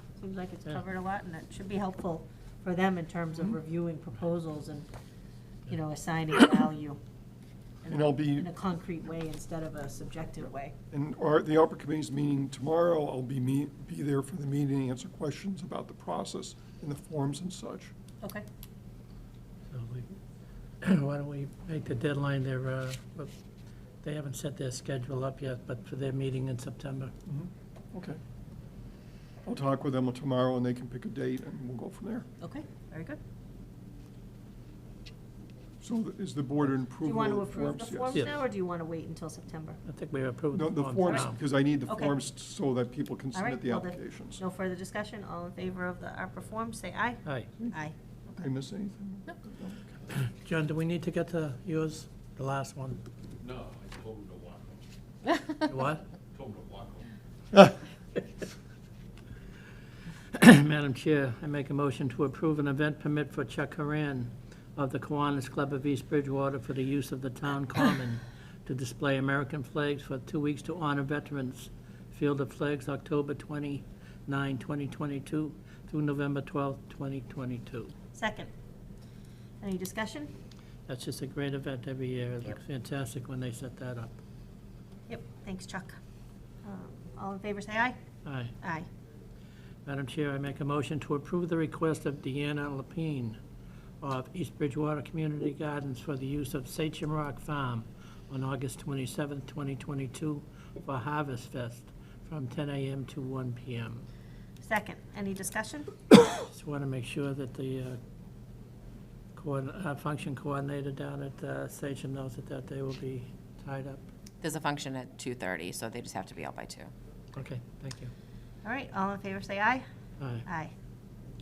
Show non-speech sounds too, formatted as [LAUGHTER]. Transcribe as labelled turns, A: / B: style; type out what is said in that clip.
A: Seems like it's
B: Yeah.
A: covered a lot and it should be helpful for them in terms
C: Mm-hmm.
A: of reviewing proposals and, you know,
C: [COUGHS]
A: assigning value. in a-
C: And I'll be-
A: In a concrete way instead of a subjective way.
C: And our, the ARPA committee's meeting tomorrow, I'll be me, be there for the meeting, answer questions about the process and the forms and such.
A: Okay.
B: So we- [CLEARS THROAT] Why don't we make the deadline there, uh, but they haven't set their schedule up yet, but for their meeting in September.
A: Mm-hmm.
C: Okay. I'll talk with them tomorrow, and they can pick a date, and we'll go from there.
A: Okay, very good.
C: So th- is the board in
A: Do you
C: approval
A: want to
C: of the
A: approve
C: forms?
A: the forms
B: Yes.
A: now or do you want to wait until September?
B: I think we approved
C: No,
B: the
C: the
B: forms
C: forms,
B: now.
C: because I need the
A: Okay.
C: forms so that people can
A: All right,
C: submit the
A: well then,
C: applications.
A: No further discussion, all in favor of the ARPA form, say aye.
B: Aye.
A: Aye.
C: Did I miss anything?
A: No.
B: John, do we need to get to yours, the last
A: [LAUGHS]
B: one?
D: No, I told him to walk home.
B: What?
D: Told him to walk home.
B: [LAUGHS] Madam Chair, I make a motion to approve an event permit for Chuck Haran of the Kiwanis Club of East Bridgewater for the use of the town common to display American flags for two weeks to honor veterans. Field of Flags, October 29, 2022 through November 12, 2022.
A: Second. Any discussion?
B: That's just a great event every year. It looks fantastic when they set that up.
A: Yep, thanks Chuck. Um, All in favor, say aye.
B: Aye.
A: Aye.
B: Madam Chair, I make a motion to approve the request of Deanna Lapine of East Bridgewater Community Gardens for the use of Sachem Rock Farm on August 27, 2022 for Harvest Fest from 10 a.m. to 1 p.m.
A: Second, any discussion?
B: Just want to make sure that the uh, coordin- uh, function coordinator down at uh, Sachem knows that that day will be tied up.
E: There's a function at 2:30, so they just have to be out by two.
B: Okay, thank you.
A: All right, all in favor, say aye.
B: Aye.
A: Aye.